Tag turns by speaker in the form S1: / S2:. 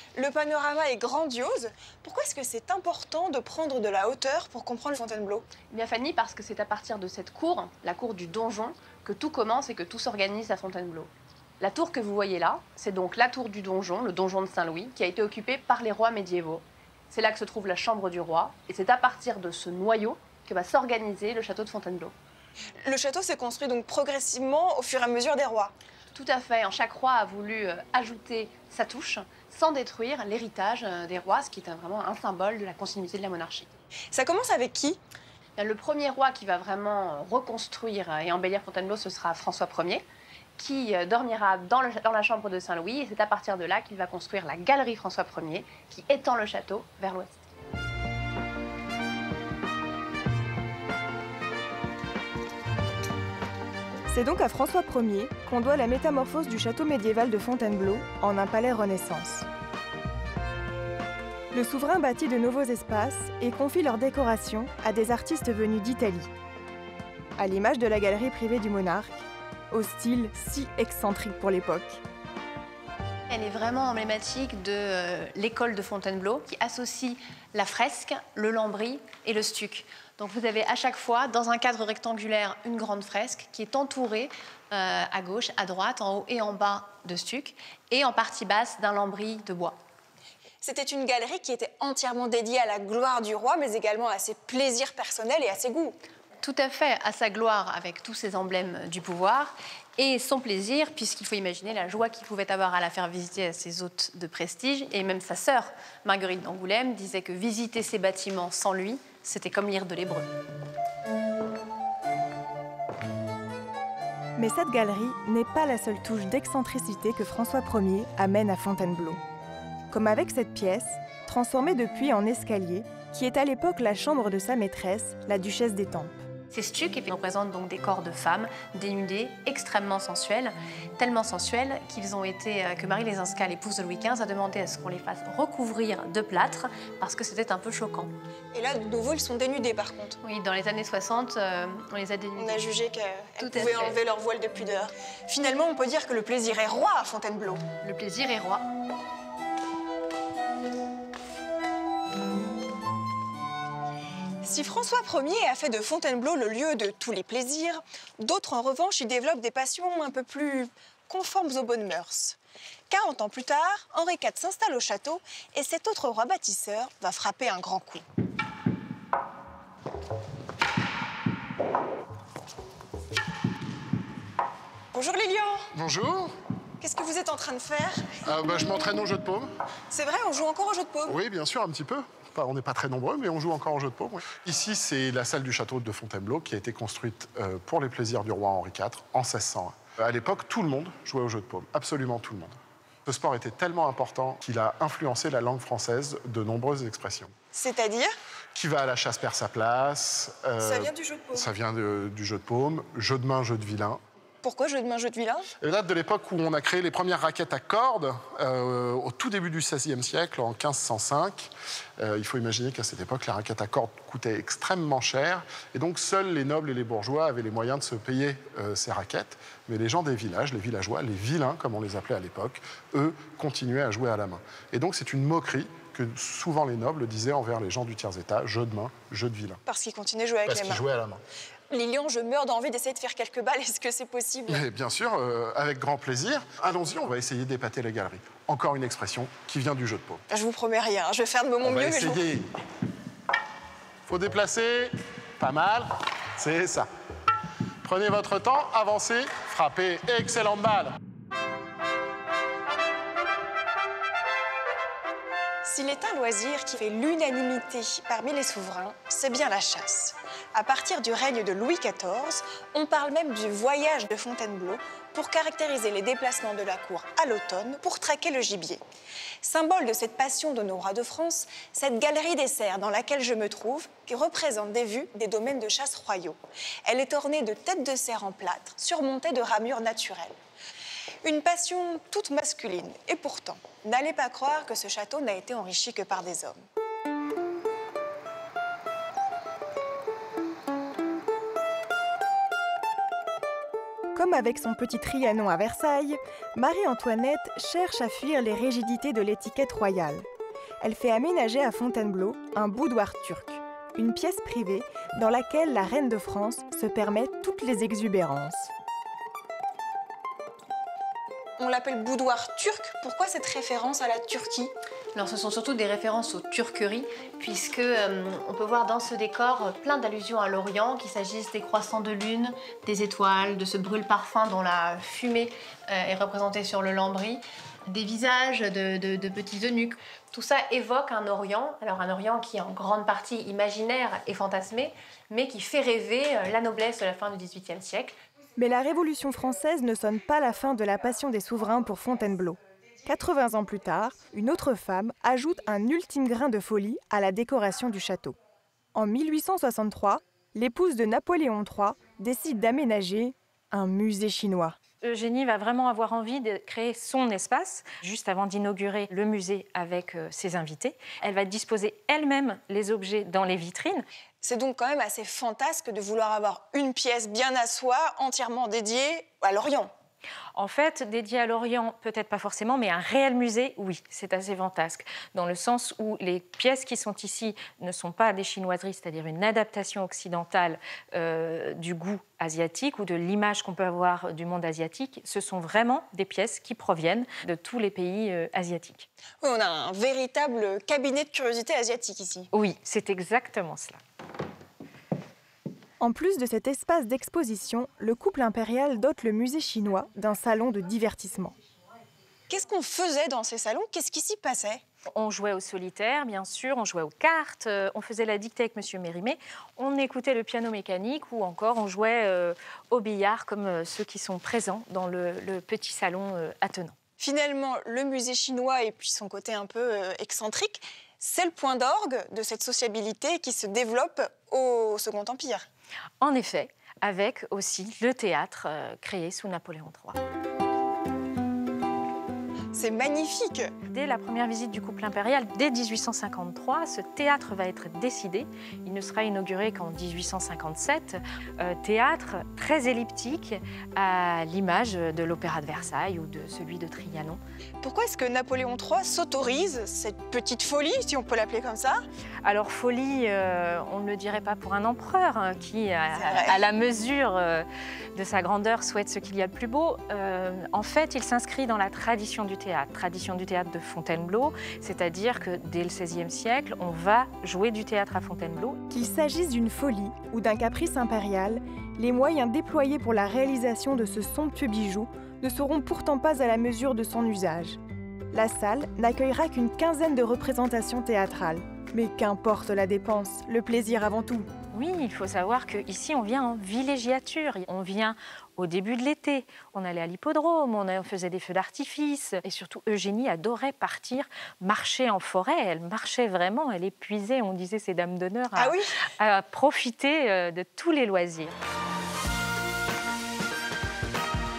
S1: Le panorama est grandiose. Pourquoi est-ce que c'est important de prendre de la hauteur pour comprendre Fontainebleau?
S2: Eh bien Fanny, parce que c'est à partir de cette cour, la cour du donjon, que tout commence et que tout s'organise à Fontainebleau. La tour que vous voyez là, c'est donc la tour du donjon, le donjon de Saint-Louis, qui a été occupé par les rois médiévaux. C'est là que se trouve la chambre du roi, et c'est à partir de ce noyau que va s'organiser le château de Fontainebleau.
S1: Le château s'est construit donc progressivement au fur et à mesure des rois.
S2: Tout à fait. Chaque roi a voulu euh, ajouter sa touche sans détruire l'héritage euh, des rois, ce qui est vraiment un symbole de la continuité de la monarchie.
S1: Ça commence avec qui?
S2: Le premier roi qui va vraiment reconstruire et embellir Fontainebleau, ce sera François Ier, qui euh, dormira dans, le, dans la chambre de Saint-Louis. Et c'est à partir de là qu'il va construire la galerie François Ier, qui étend le château vers l'ouest.
S3: C'est donc à François Ier qu'on doit la métamorphose du château médiéval de Fontainebleau en un palais Renaissance. Le souverain bâtit de nouveaux espaces et confie leur décoration à des artistes venus d'Italie. À l'image de la galerie privée du monarque, au style si excentrique pour l'époque.
S2: Elle est vraiment emblématique de euh, l'école de Fontainebleau qui associe la fresque, le lambris et le stuc. Donc vous avez à chaque fois, dans un cadre rectangulaire, une grande fresque qui est entourée euh, à gauche, à droite, en haut et en bas de stuc, et en partie basse d'un lambris de bois.
S1: C'était une galerie qui était entièrement dédiée à la gloire du roi, mais également à ses plaisirs personnels et à ses goûts.
S2: Tout à fait, à sa gloire avec tous ses emblèmes du pouvoir et son plaisir, puisqu'il faut imaginer la joie qu'il pouvait avoir à la faire visiter à ses hôtes de prestige. Et même sa sœur, Marguerite d'Angoulême, disait que visiter ces bâtiments sans lui, c'était comme lire de l'hébreu.
S3: Mais cette galerie n'est pas la seule touche d'excentricité que François Ier amène à Fontainebleau. Comme avec cette pièce, transformée depuis en escalier, qui est à l'époque la chambre de sa maîtresse, la duchesse d'Étampes.
S2: Ces stucs représentent donc des corps de femmes dénudés, extrêmement sensuels, tellement sensuels qu'ils ont été euh, que Marie Lesinska, l'épouse de Louis XV, a demandé à ce qu'on les fasse recouvrir de plâtre parce que c'était un peu choquant.
S1: Et là, de nouveau, ils sont dénudés par contre.
S2: Oui, dans les années 60, euh, on les a dénudés.
S1: On a jugé qu'elles pouvaient enlever leur voile de pudeur. Finalement, on peut dire que le plaisir est roi à Fontainebleau.
S2: Le plaisir est roi.
S1: Si François Ier a fait de Fontainebleau le lieu de tous les plaisirs, d'autres en revanche y développent des passions un peu plus conformes aux bonnes mœurs. 40 ans plus tard, Henri IV s'installe au château et cet autre roi bâtisseur va frapper un grand coup. Bonjour Lilian
S4: Bonjour
S1: Qu'est-ce que vous êtes en train de faire?
S4: Euh, bah, Je m'entraîne au jeu de paume.
S1: C'est vrai, on joue encore au jeu de paume?
S4: Oui, bien sûr, un petit peu. On n'est pas très nombreux, mais on joue encore au jeu de paume. Ici, c'est la salle du château de Fontainebleau qui a été construite euh, pour les plaisirs du roi Henri IV en 1601. À l'époque, tout le monde jouait au jeu de paume, absolument tout le monde. Ce sport était tellement important qu'il a influencé la langue française de nombreuses expressions.
S1: C'est-à-dire?
S4: Qui va à la chasse perd sa place.
S1: euh, ça vient du jeu de paume.
S4: Ça vient du jeu de paume, jeu de main, jeu de vilain.
S1: Pourquoi jeu de main, jeu de vilain
S4: Elle date de l'époque où on a créé les premières raquettes à cordes, euh, au tout début du XVIe siècle, en 1505. Euh, il faut imaginer qu'à cette époque, les raquettes à cordes coûtaient extrêmement cher. Et donc, seuls les nobles et les bourgeois avaient les moyens de se payer euh, ces raquettes. Mais les gens des villages, les villageois, les vilains, comme on les appelait à l'époque, eux, continuaient à jouer à la main. Et donc, c'est une moquerie que souvent les nobles disaient envers les gens du tiers-état, jeu de main, jeu de vilain.
S1: Parce qu'ils continuaient à jouer avec
S4: Parce
S1: les
S4: qu'ils
S1: mains.
S4: jouaient à la main.
S1: Lilian, je meurs d'envie d'essayer de faire quelques balles. Est-ce que c'est possible?
S4: Mais bien sûr, euh, avec grand plaisir. Allons-y, on va essayer d'épater les galeries. Encore une expression qui vient du jeu de paume.
S1: Je vous promets rien. Je vais faire de mon
S4: on
S1: mieux.
S4: va
S1: mais je vous-
S4: essayer. Faut déplacer, pas mal. C'est ça. Prenez votre temps, avancez, frappez. Excellente balle.
S1: S'il est un loisir qui fait l'unanimité parmi les souverains, c'est bien la chasse. À partir du règne de Louis XIV, on parle même du voyage de Fontainebleau pour caractériser les déplacements de la cour à l'automne pour traquer le gibier. Symbole de cette passion de nos rois de France, cette galerie des cerfs dans laquelle je me trouve, qui représente des vues des domaines de chasse royaux. Elle est ornée de têtes de cerfs en plâtre, surmontées de ramures naturelles. Une passion toute masculine. Et pourtant, n'allez pas croire que ce château n'a été enrichi que par des hommes.
S3: Comme avec son petit Trianon à Versailles, Marie-Antoinette cherche à fuir les rigidités de l'étiquette royale. Elle fait aménager à Fontainebleau un boudoir turc, une pièce privée dans laquelle la reine de France se permet toutes les exubérances.
S1: On l'appelle boudoir turc. Pourquoi cette référence à la Turquie?
S2: Ce sont surtout des références aux turqueries, puisque euh, on peut voir dans ce décor euh, plein d'allusions à l'Orient, qu'il s'agisse des croissants de lune, des étoiles, de ce brûle-parfum dont la fumée euh, est représentée sur le lambris, des visages de, petits eunuques. Tout ça évoque un Orient, alors un Orient qui est en grande partie imaginaire et fantasmé, mais qui fait rêver la noblesse de la fin du XVIIIe siècle.
S3: Mais la Révolution française ne sonne pas la fin de la passion des souverains pour Fontainebleau. 80 ans plus tard, une autre femme ajoute un ultime grain de folie à la décoration du château. En 1863, l'épouse de Napoléon III décide d'aménager un musée chinois.
S5: Eugénie va vraiment avoir envie de créer son espace, juste avant d'inaugurer le musée avec euh, ses invités. Elle va disposer elle-même les objets dans les vitrines.
S1: C'est donc quand même assez fantasque de vouloir avoir une pièce bien à soi, entièrement dédiée à l'Orient.
S5: En fait, dédié à l'Orient, peut-être pas forcément, mais un réel musée, oui, c'est assez fantasque. Dans le sens où les pièces qui sont ici ne sont pas des chinoiseries, c'est-à-dire une adaptation occidentale euh, du goût asiatique ou de l'image qu'on peut avoir du monde asiatique. Ce sont vraiment des pièces qui proviennent de tous les pays euh, asiatiques.
S1: Oui, on a un véritable cabinet de curiosité asiatique ici.
S5: Oui, c'est exactement cela.
S3: En plus de cet espace d'exposition, le couple impérial dote le musée chinois d'un salon de divertissement.
S1: Qu'est-ce qu'on faisait dans ces salons? Qu'est-ce qui s'y passait?
S5: On jouait au solitaire, bien sûr, on jouait aux cartes, euh, on faisait la dictée avec Monsieur Mérimée, on écoutait le piano mécanique ou encore on jouait euh, au billard comme euh, ceux qui sont présents dans le, le petit salon euh, attenant.
S1: Finalement, le musée chinois et puis son côté un peu euh, excentrique, c'est le point d'orgue de cette sociabilité qui se développe au Second Empire.
S5: En effet, avec aussi le théâtre euh, créé sous Napoléon III.
S1: C'est magnifique.
S5: Dès la première visite du couple impérial, dès 1853, ce théâtre va être décidé. Il ne sera inauguré qu'en 1857. Euh, théâtre très elliptique, à l'image de l'Opéra de Versailles ou de celui de Trianon.
S1: Pourquoi est-ce que Napoléon III s'autorise cette petite folie, si on peut l'appeler comme ça?
S5: Alors folie, euh, on ne le dirait pas pour un empereur hein, qui, à,
S1: vrai.
S5: à la mesure euh, de sa grandeur, souhaite ce qu'il y a de plus beau. Euh, en fait, il s'inscrit dans la tradition du théâtre, tradition du théâtre de Fontainebleau, c'est-à-dire que dès le XVIe siècle, on va jouer du théâtre à Fontainebleau.
S3: Qu'il s'agisse d'une folie ou d'un caprice impérial, les moyens déployés pour la réalisation de ce somptueux bijou ne seront pourtant pas à la mesure de son usage. La salle n'accueillera qu'une quinzaine de représentations théâtrales. Mais qu'importe la dépense, le plaisir avant tout.
S5: Oui, il faut savoir qu'ici, on vient en villégiature. On vient au début de l'été. On allait à l'hippodrome, on faisait des feux d'artifice. Et surtout, Eugénie adorait partir marcher en forêt. Elle marchait vraiment, elle épuisait. On disait ces dames d'honneur à,
S1: Ah oui
S5: à profiter euh, de tous les loisirs.